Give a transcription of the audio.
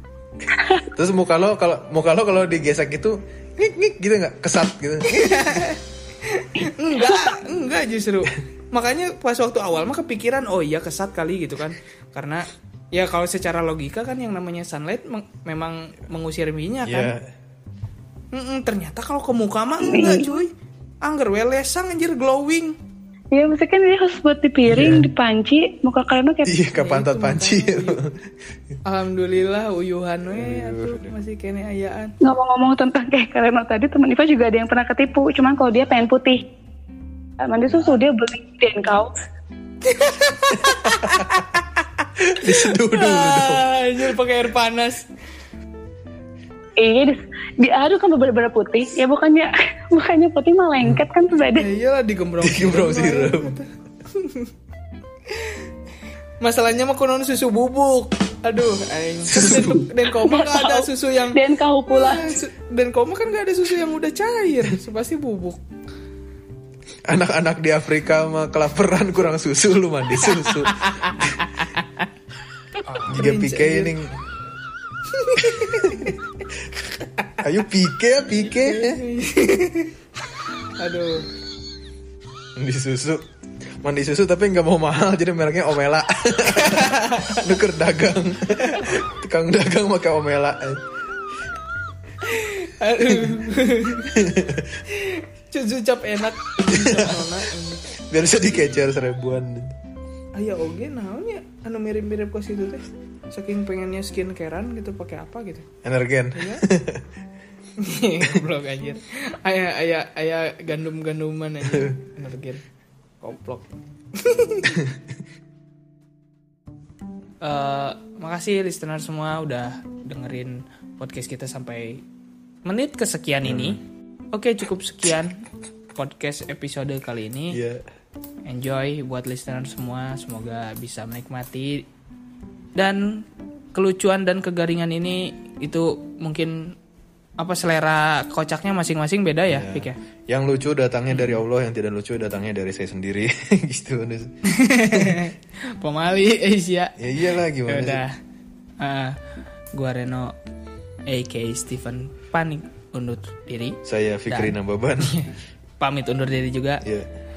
Terus muka lo kalau muka lo kalau digesek itu ngik ngik gitu nggak kesat gitu. Iya, Enggak, enggak justru Makanya pas waktu awal mah kepikiran Oh iya kesat kali gitu kan Karena ya kalau secara logika kan yang namanya sunlight meng- memang mengusir minyak kan Iya. Mm-mm, ternyata kalau ke muka mah enggak cuy. Angger we lesang anjir glowing. Ya mesti kan ini harus buat di piring, di panci Muka kalian mah kayak Iya ke pantat panci. Alhamdulillah uyuhan we atuh masih kene ayaan. Ngomong-ngomong tentang kayak kalian tadi Temen Iva juga ada yang pernah ketipu Cuman kalau dia pengen putih Eh, Mandi susu dia beli dan kau Diseduh dulu. Ah, anjir pakai air panas. Iya, dis- diaduk kan beberapa putih. Ya bukannya bukannya putih malah lengket kan tuh Ya ada. iyalah digembrong. Digembrong sirup. Masalahnya mah kunon susu bubuk. Aduh, aing. Dan koma gak ada susu yang Eh, Dan kau pula. Su- dan koma kan gak ada susu yang udah cair, pasti bubuk. Anak-anak di Afrika mah kelaparan kurang susu lu mandi susu. Jika Cringe, pike anjir. ini. Ayo pike pike Aduh. mandi susu. Mandi susu tapi nggak mau mahal jadi mereknya Omela. Nuker dagang. Tukang dagang pakai Omela. Aduh. Cucu cap enak. Cucu cap enak. Biar bisa dikecer seribuan. Aya oge naon Ah, ya anu mirip-mirip ke situ teh. Saking pengennya skincarean gitu pakai apa gitu. Energen. Goblok anjir. Aya aya aya gandum-ganduman anjir. Energir. Komplok. Eh, makasih listener semua udah dengerin podcast kita sampai menit kesekian ini. Oke, cukup sekian podcast episode kali ini Iya. enjoy buat listener semua semoga bisa menikmati dan kelucuan dan kegaringan ini itu mungkin apa selera kocaknya masing-masing beda ya Iya. Fik ya Yang lucu datangnya dari Allah, yang tidak lucu datangnya dari saya sendiri. gitu. Nus. pemali Asia Ya iyalah gimana sih? udah Eh, gua Reno aka Steven panik undur diri Saya Fikri Nambaban. pamit undur diri juga Iya.